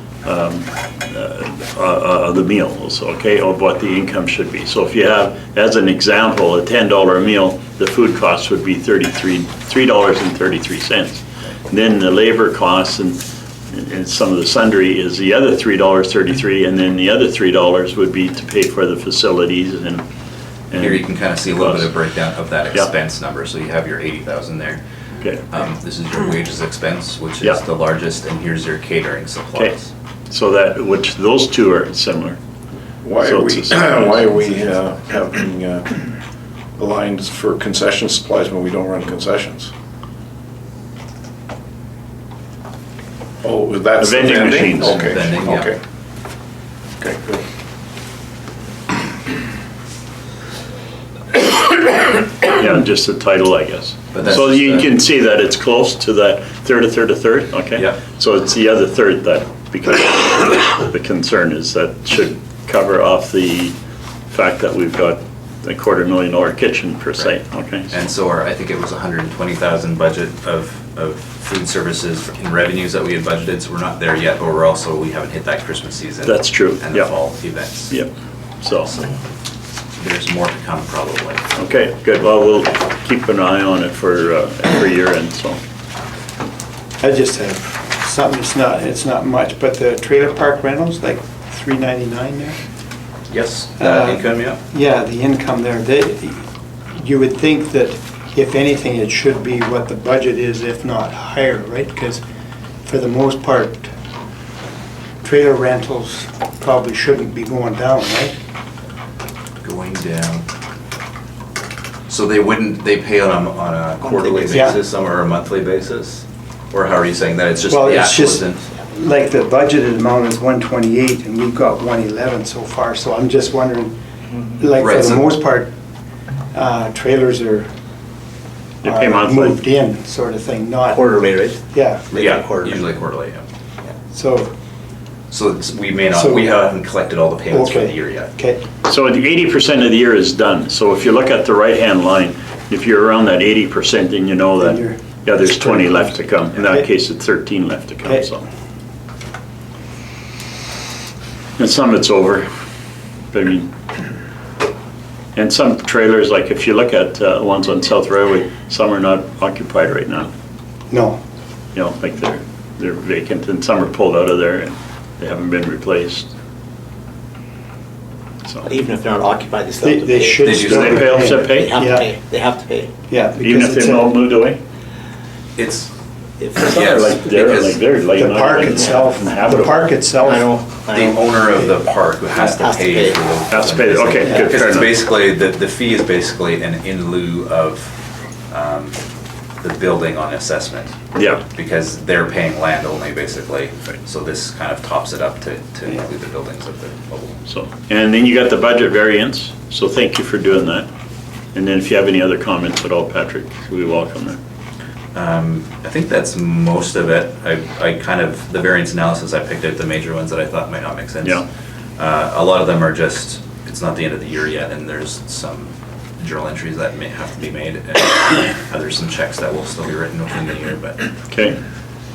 um, uh, uh, of the meals, okay, of what the income should be. So if you have, as an example, a $10 meal, the food cost would be 33, $3.33. Then the labor costs and, and some of the sundry is the other $3.33, and then the other $3 would be to pay for the facilities and. and- Here you can kind of see a little bit of breakdown of that Yeah. expense number, so you have your eighty thousand there. Okay. Um, this is your wages expense, which Yeah. is the largest, and here's your catering supplies. So that, which, those two are similar. Why So are it's we, a separate- why are we uh, having uh, lines for concession supplies when we don't run concessions? Oh, that's the Vending vending? machines. Okay, Vending, yeah. okay. Okay, good. Yeah, just the title, I guess. But that's So you just, uh, can see that it's close to that third, a third, a third, okay? Yeah. So it's the other third that, because the concern is that should cover off the fact that we've got a quarter million dollar kitchen per se, okay? And so our, I think it was hundred and twenty thousand budget of, of food services and revenues that we had budgeted, so we're not there yet, but we're also, we haven't hit that Christmas season. That's true, And yeah. the fall events. Yep, so, So there's more to come probably. okay, good, well, we'll keep an eye on it for, uh, every year and so. I just have something, it's not, it's not much, but the trailer park rentals, like three ninety-nine there? Yes, Uh, uh, income, yeah. Yeah, the income there, they, you would think that if anything, it should be what the budget is, if not higher, right? Because for the most part, trailer rentals probably shouldn't be going down, right? Going down. So they wouldn't, they pay on a, on a quarterly basis. Yeah. basis, some are a monthly basis? Or how are you saying that? It's just Well, the it's actual just, isn't? like, the budgeted amount is one twenty-eight, and we've got one eleven so far, so I'm just wondering, Mm-hmm. like, for Right, the so- most part, uh, trailers are They pay are monthly. Moved in, sort of thing, not, Quarterly, right? yeah, Maybe Yeah, quarterly. Usually quarterly, yeah. so, So it's- we may not, So- we haven't collected all the payments for the year okay, yet. okay, So the eighty percent of the year is done, so if you look at the right-hand line, if you're around that eighty percent, then you know that, Then you're- yeah, there's twenty left to come, in that Okay. case, it's thirteen left to come, Okay. so. And some it's over, I mean, and some trailers, like if you look at uh, ones on South Railway, some are not occupied right now, no, you know, like they're, they're vacant, and some are pulled out of there, and they haven't been replaced. So, But even if they're not occupied, they still they, have to they pay. should They do. still Do they be pay off paying. their pay? They Yeah. have to pay, they have to pay. Yeah. even because if it's they've a- all moved away? It's, If Yeah, like Yes, they're, like because they're like. The not park even itself, the habitable. park itself. I know, the I know. owner of the park who has to Has to pay pay. for the. Has to pay, okay, good, Because fair it's enough. basically, the, the fee is basically an in lieu of, um, the building on assessment. Yeah, Because they're paying land only basically. Right. So this kind of tops it up to, to include the buildings of the mobile. so, and then you got the budget variance, so thank you for doing that. And then if you have any other comments at all, Patrick, we welcome them. Um, I think that's most of it. I, I kind of, the variance analysis, I picked out the major ones that I thought might not make sense. Yeah. Uh, a lot of them are just, it's not the end of the year yet, and there's some journal entries that may have to be made, and uh, there's some checks that will still be written within the year, but Okay,